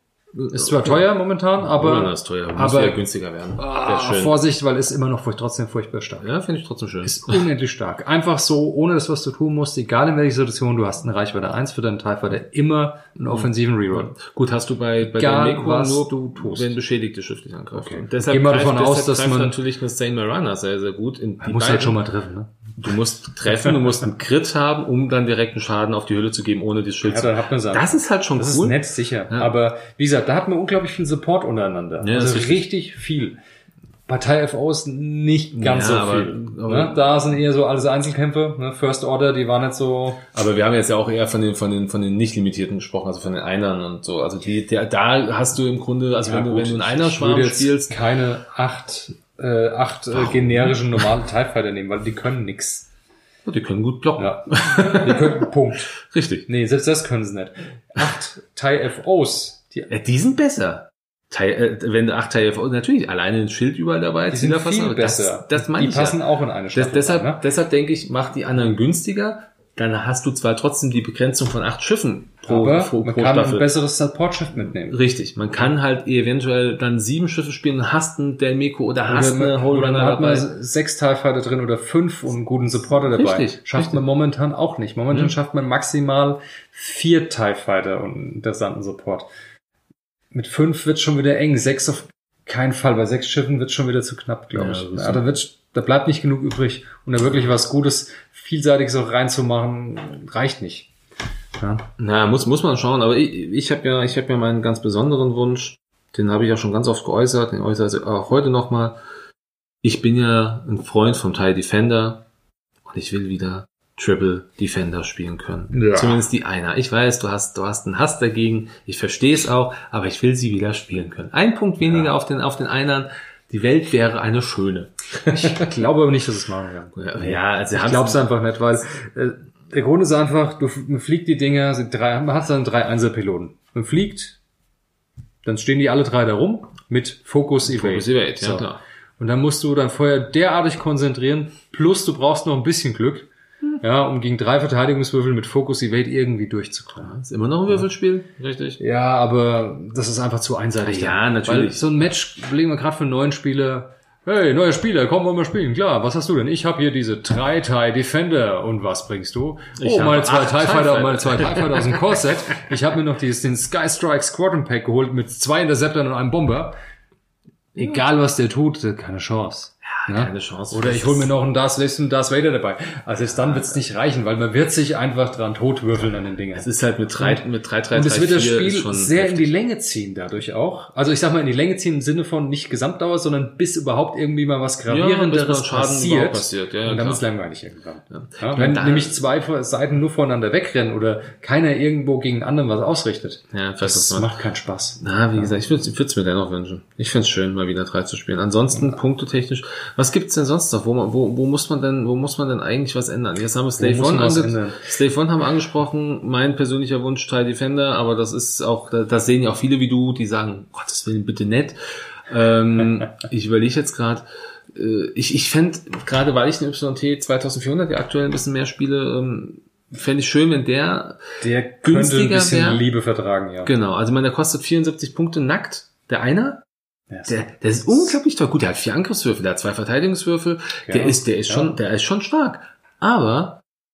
Ist zwar teuer momentan, Runner aber ist teuer, muss aber- aber, wieder günstiger werden. ah, Sehr schön. Vorsicht, weil ist immer noch furcht- trotzdem furchtbar stark. ja, finde ich trotzdem schön. Ist unendlich stark. Einfach so, ohne das, was du tun musst, egal in welcher Situation du hast, eine Reichweite 1 für deinen Teilfighter, immer einen offensiven Reroll. Gut, hast du bei, bei Egal, der Meko was nur, du tust. wenn beschädigte schriftlich angreift. Okay. Und Geh mal greift- davon aus, deshalb dass greift man- natürlich eine Sane Marana sehr, sehr gut in Du musst halt schon mal treffen, ne? Du musst treffen, du musst einen Crit haben, um dann direkten Schaden auf die Hülle zu geben, ohne das Schild zu... hat man Das ist halt schon Das cool. ist nett, sicher. Ja. Aber wie gesagt, da hat man unglaublich viel Support untereinander. Ja, das also ist richtig. richtig. viel. Partei FOs nicht ganz Ja, so aber- viel. aber- ne? Da sind eher so alles Einzelkämpfe. Ne? First Order, die waren nicht so. Aber wir haben jetzt ja auch eher von den, von den, von den nicht limitierten gesprochen, also von den Einern und so. Also die, der, da hast du im Grunde, also wenn, du, wenn du einen Einer-Schwarm spielst, keine acht, äh, acht äh, generischen normalen TIE Fighter nehmen, weil die können nix. oh, die können gut blocken. Ja. die können Punkt. Richtig. Nee, selbst das können sie nicht. Acht TIE FOs, die, Ja, die sind besser. Teil, äh, wenn du acht Teile, natürlich, alleine ein Schild überall dabei, die sind Zielerfassen, viel aber besser. Das, das meine die ich passen ja. auch in eine Das, Staffel. deshalb, rein, ne? deshalb denke ich, mach die anderen günstiger, dann hast du zwar trotzdem die Begrenzung von acht Schiffen pro, aber pro, man pro kann ein Staffel. besseres Support-Schiff mitnehmen. Richtig, man kann halt eventuell dann sieben Schiffe spielen und hast einen Delmeco oder hast Oder man- eine oder Holrunner man hat dabei. mal sechs Teilfighter drin oder fünf und einen guten Supporter dabei. Richtig, schafft richtig. man momentan auch nicht. Momentan Mhm. schafft man maximal vier Teilfighter und einen interessanten Support. Mit fünf wird schon wieder eng. Sechs auf keinen Fall. Bei sechs Schiffen wird schon wieder zu knapp, glaube Ja, ich. das ist Ja, da, wird, da bleibt nicht genug um übrig. Und da wirklich was Gutes, Vielseitiges auch reinzumachen, reicht nicht. Ja. Na, muss, muss man schauen, aber ich, ich habe ja, ich habe ja meinen ganz besonderen Wunsch, den habe ich ja schon ganz oft geäußert, den äußere ich auch heute nochmal. Ich bin ja ein Freund vom Teil Defender und ich will wieder Triple Defender spielen können. Ja. Zumindest die einer. Ich weiß, du hast, du hast einen Hass dagegen, ich verstehe es auch, aber ich will sie wieder spielen können. Ein Punkt weniger Ja. auf den, auf den Einern. Die Welt wäre eine schöne. Ich glaube aber nicht, dass es machen kann. Ja, also Ich glaub's einfach nicht, weil äh, der Grund ist einfach, du f- man fliegt die Dinger, sind drei, man hat dann drei Einserpiloten. Man fliegt, dann stehen die alle drei da rum mit Fokus Evade. Focus Evade, ja, so. klar. Und dann musst du dein Feuer derartig konzentrieren, plus du brauchst noch ein bisschen Glück, ja, um gegen drei Verteidigungswürfel mit Fokus Evade irgendwie durchzukommen. Ist immer noch ein Würfelspiel, richtig? Ja, aber das ist einfach zu einseitig. Ja, dann. natürlich. Weil so ein Match legen wir gerade für einen neuen Spieler. Hey, neuer Spieler, komm, wollen wir spielen. Klar, was hast du denn? Ich habe hier diese drei TIE Defender. Und was bringst du? Ich oh, habe meine zwei acht TIE TIE Fighter und Fighter. meine zwei TIE Fighter aus dem Core-Set. Ich habe mir noch dieses, den Sky Strike Squadron Pack geholt mit zwei Interceptern und einem Bomber. Egal, was der tut, der hat keine Chance. Ja, keine Chance. Oder ich hole mir noch einen Darth, einen Darth Vader dabei. Also selbst dann wird's nicht reichen, weil man wird sich einfach dran totwürfeln an den Dingen. Es ist halt mit drei, mit drei, drei, Und es drei, wird das vier Spiel ist schon sehr in heftig. die Länge ziehen dadurch auch. Also ich sag mal in die Länge ziehen im Sinne von nicht Gesamtdauer, sondern bis überhaupt irgendwie mal was bis mal gravierenderes Schaden passiert. überhaupt passiert, ja, ja, und dann klar. ist langweilig irgendwann. Ja. Ich wenn meine, da- nämlich zwei Vor- Seiten nur voreinander wegrennen oder keiner irgendwo gegen anderen was ausrichtet, Ja, vielleicht das das mal. macht keinen Spaß. Na, wie gesagt, ich würde es mir dennoch wünschen. Ich find's schön, mal wieder drei zu spielen. Ansonsten, punktetechnisch, was gibt's denn sonst noch? Wo, man, wo, wo muss man denn, wo muss man denn eigentlich was ändern? Jetzt haben wir Slave muss One, man was ange ändern? Slave One haben wir angesprochen, mein persönlicher Wunsch, Teil Defender, aber das ist auch, da- das sehen ja auch viele wie du, die sagen, um Gottes Willen, bitte nett. Ähm, ich überlege jetzt gerade, äh, ich, ich fänd, gerade weil ich den YT 2400 ja aktuell ein bisschen mehr spiele, ähm, fände ich schön, wenn der Der könnte ein Günstiger bisschen wär- Liebe vertragen, ja. Genau, also ich meine, der kostet 74 Punkte nackt. Der einer, Ja, der, der ist unglaublich toll. Gut, der hat vier Angriffswürfe, der hat zwei Verteidigungswürfe, der Ja, ist, der ist Genau. ja. schon, der ist schon stark. Aber